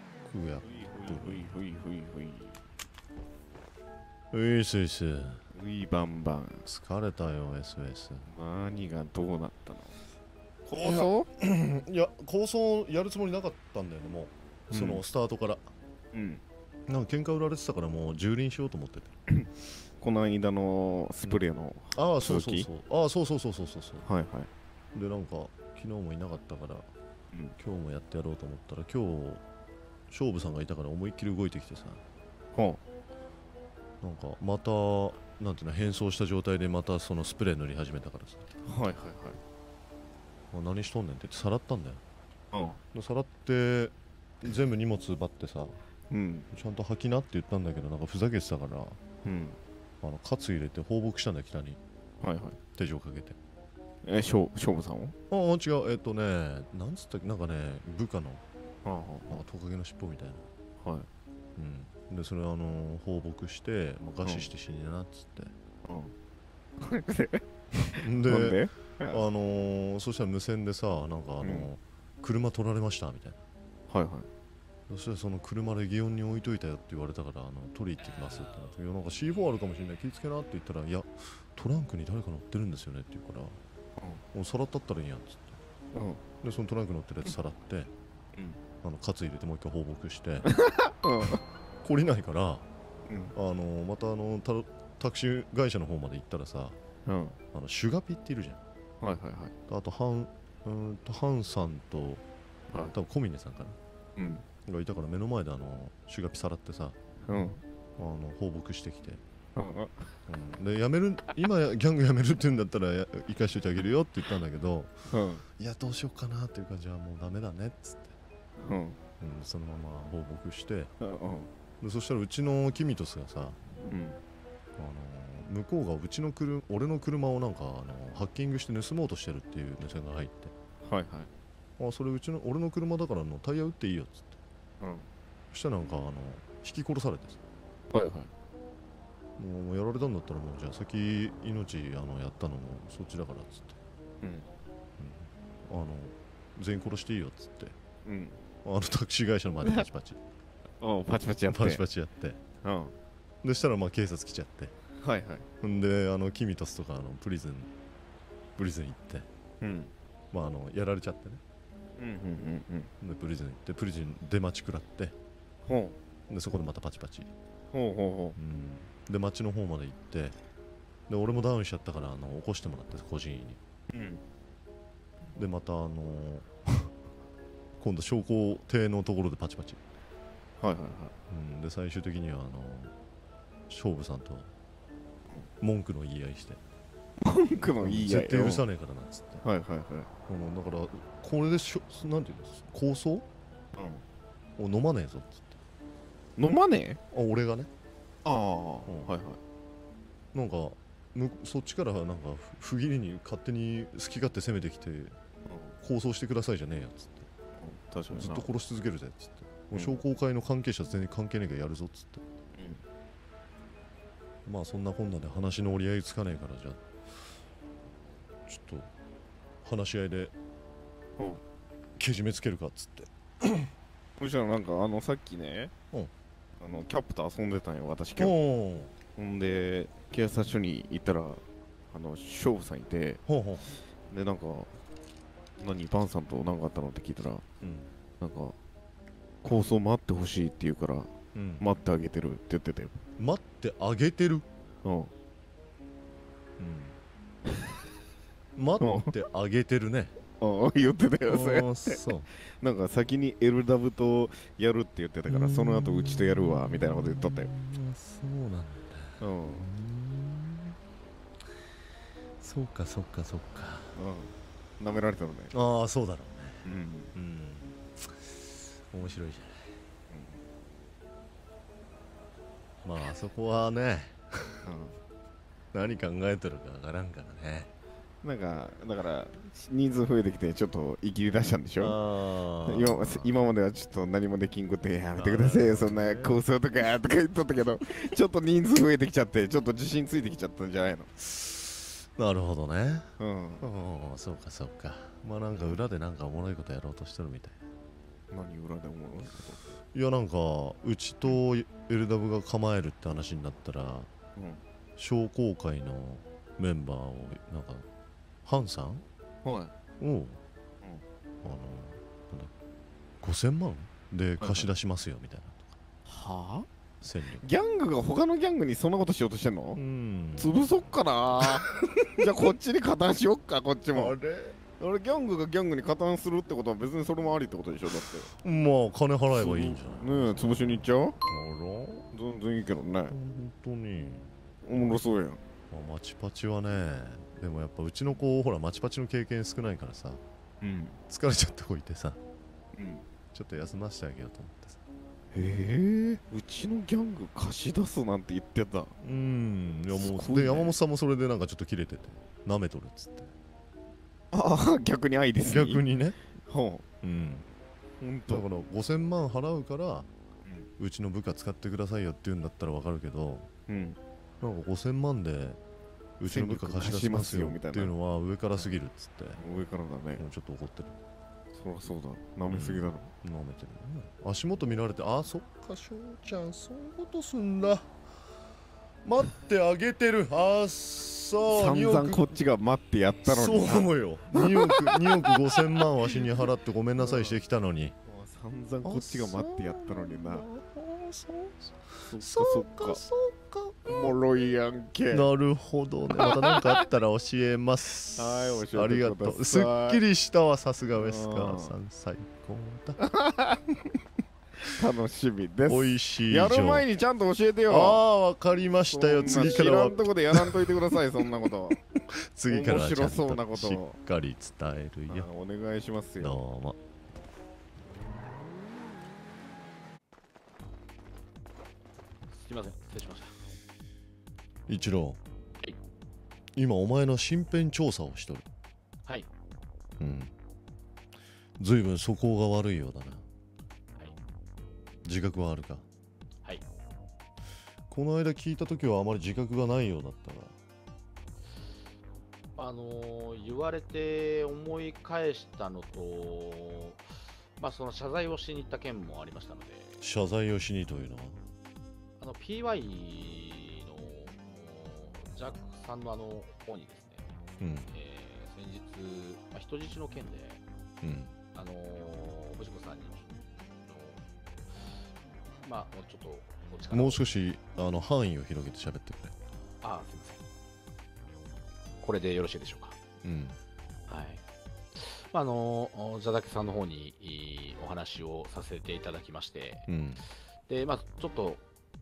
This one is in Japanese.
ヤいふいふいふい。ういすいす。ふいバンバン。疲れたよ、SOS。何がどうなったの？構想いや、構想やるつもりなかったんだよね、もう。うんそのスタートから。うん。なんか喧嘩売られてたからもう蹂躙しようと思ってて。この間のスプレーの。ああ、そうそうそう。ああ、そうそうそうそうそうそう。はいはい。で、なんか、昨日もいなかったから、うん今日もやってやろうと思ったら、今日、勝負さんがいたから思いっきり動いてきてさ、ほなんか、また、なんていうの、変装した状態でまたそのスプレー塗り始めたからさ、う。はいはいあ何しとんねんって言ってさらったんだよ。はい。でさらって、全部荷物奪ってさ、うん。ちゃんと履きなって言ったんだけど、なんかふざけてたから、うん。あの、カツ入れて放牧したんだよ、北に。はいはい。手錠かけて。え、勝勝負さんを？ああ、違う、えっとね、なんつったっけ、なんかね、部下の、はなんかトカゲの尻尾みたいな。あはい。うん、でそれあの放牧して、まあ、餓死して死になっつって、うん。でなんで？あのーそしたら無線でさなんかあのーうん車取られましたみたいなはいはい。そしたらその車レギオンに置いといたよって言われたからあの取り行ってきますってなっていやなんか C4 あるかもしれない気ぃつけなって言ったらいやトランクに誰か乗ってるんですよねって言うから、もうさらったったらいいやんっつってうん。でそのトランク乗ってるやつさらって、あのカツ入れてもう一回放牧して 懲りないからうん。あのまたあのタタクシー会社の方まで行ったらさうん。あのシュガピっているじゃんはいはいはい。あとハンうーんとハンさんとはい多分小峰さんかうん。ながいたから目の前であのシュガピさらってさうん。あの放牧してきて、うん。うん、でやめる今やギャングやめるって言うんだったらや行かしといてあげるよって言ったんだけどうん。いやどうしようかなっていうかじゃあもうダメだねっつって、うん。うん、そのまま放牧してうん。でそしたらうちのキミトスがさうん。あの向こうがうちの車俺の車をなんかあのハッキングして盗もうとしてるっていう無線が入ってはいはい。あそれうちの俺の車だからあのタイヤ打っていいよっつってうん。そしたらなんかあの引き殺されてさはいはい。もうもうやられたんだったらもうじゃあ先命あのやったのもそっちだからっつって、うん。あの全員殺していいよっつってうん。あのタクシー会社の前でパチパチお パチパチやって。パチパチやってうん。でしたらまあ警察来ちゃってはいはい。ほんであのキミトスとかあのプリズンプリズン行ってうん。まああのやられちゃってねうんうんうんうん。でプリズン行ってプリズン出待ち食らって。ほでそこでまたパチパチ、ほうほうん、で町の方まで行って。で俺もダウンしちゃったからあの起こしてもらって個人医に。うほううん。でまたあの 今度昇降艇のところでパチパチ、はいはいはい。うん、で最終的にはあの勝負さんと文句の言い合いして文句のいいや絶対許さねえからなっつって、はいはいはい。うん、だからこれでしょなんていうんです？構想を飲まねえぞっつって。飲まねえ？あ俺がね。ああ、ん。はいはい。なんかむそっちからなんかふ不義理に勝手に好き勝手攻めてきて構想してくださいじゃねえよっつって。確かにな。ずっと殺し続けるぜっつって。もううん商工会の関係者全然関係ねえからやるぞっつって。まあそんなこんなで話の折り合いつかねえからじゃあちょっと話し合いでうん。けじめつけるかっつって。そしたらなんかあのさっきね、うん。あのキャップと遊んでたんよ私今日。ほんで警察署に行ったらあの勝負さんいて。ほうほでなんか何バンさんと何かあったのって聞いたらううん。なんか構想待ってほしいって言うからうん。待ってあげてるって言ってたよ待ってあげてる？うん待ってあげてるね。あ言ってたよそれそう。なんか先にエルダブとやるって言ってたからその後うちとやるわみたいなこと言っとったよ。うんそうなんだ。うん。うん。うーんそうかそうか。そうか舐められたのね。ああそうだろうんうねうん。面白いじゃない。まああそこはね。何考えてるかわからんからねなんかだから人数増えてきてちょっと生きり出したんでしょ？今今まではちょっと何もできんくてやめてくださいよそんな構想とかとか言っとったけどちょっと人数増えてきちゃってちょっと自信ついてきちゃったんじゃないの？なるほどね。うん。うんそうかそうか。まあなんか裏でなんかおもろいことやろうとしてるみたい。何裏で思ういやなんかうちとエルダブが構えるって話になったらの商工会のメンバーをなんかハンさん？うんはいを、あのなんだ5000万？で貸し出しますよみたいな。はあ？戦力ギャングが他のギャングにそんなことしようとしてんの？うん。潰そっかな。じゃあこっちに加担しよっかこっちも。れ？俺ギャングがギャングに加担するってことは別にそれもありってことでしょだって。まあ金払えばいいんじゃない？ねえ潰しに行っちゃう？あら？全然いいけどね。本当に、おもろそうやん。まあ、マチパチはねでもやっぱうちの子ほらマチパチの経験少ないからさうん。疲れちゃった子いてさうん。ちょっと休ませてあげようと思ってさ。へえ。うちのギャング貸し出すなんて言ってた。うん。いやもすごいね。うで山本さんもそれでなんかちょっと切れてて舐めとるっつって。ああ逆に愛です逆にね。ほう。ん。うほんと。だから5000万払うからうちの部下使ってくださいよって言うんだったらわかるけどうん。なんか5000万でうちの部下貸し出しますよっていうのは上からすぎるっつって。上からだね。もうちょっと怒ってる。そりゃそうだ。舐めすぎだろ。舐めてる。ね足元見られてあそっか翔ちゃんそういうことすんだ。待ってあげてる。あっそう散2億。々こっちが待ってやったのに。なそうよ。2億 ,2 億5000万わしに払ってごめんなさいしてきたのに。散々こっちが待ってやったのにな。あそうかそそう。っかそうかおもろいやんけ。なるほどね。また何かあったら教えます。はい教えてください。ありがとう。すっきりしたわさすがウェスカうんーさん。最高だ。楽しみです。美味しいやる前ににちゃんと教えてよ。ああわかりましたよ。次からは。知らんとこでやらんといてくださいそんなこと。次からはちゃん面白そうなこととしっかり伝えるあよお願いしますよ。どうも。すいません。失礼しました一郎。い。今お前の身辺調査をしとる。はい。うん。ずいぶん素行が悪いようだな。はい。自覚はあるか。はい。この間聞いた時はあまり自覚がないようだったが。あのー言われて思い返したのとまあその謝罪をしに行った件もありましたので。謝罪をしにというのは？あの PY のジャックさんのあの方にですね、うん。えー先日、まあ、人質の件でうん。あのー、藤子さんにまあ、もうちょっと、もう少しあの範囲を広げて喋ってくれ。あすみません。これでよろしいでしょうか。うん。はい。まあ、あの、座崎さんの方にお話をさせていただきまして、うん。で、まあ、ちょっと、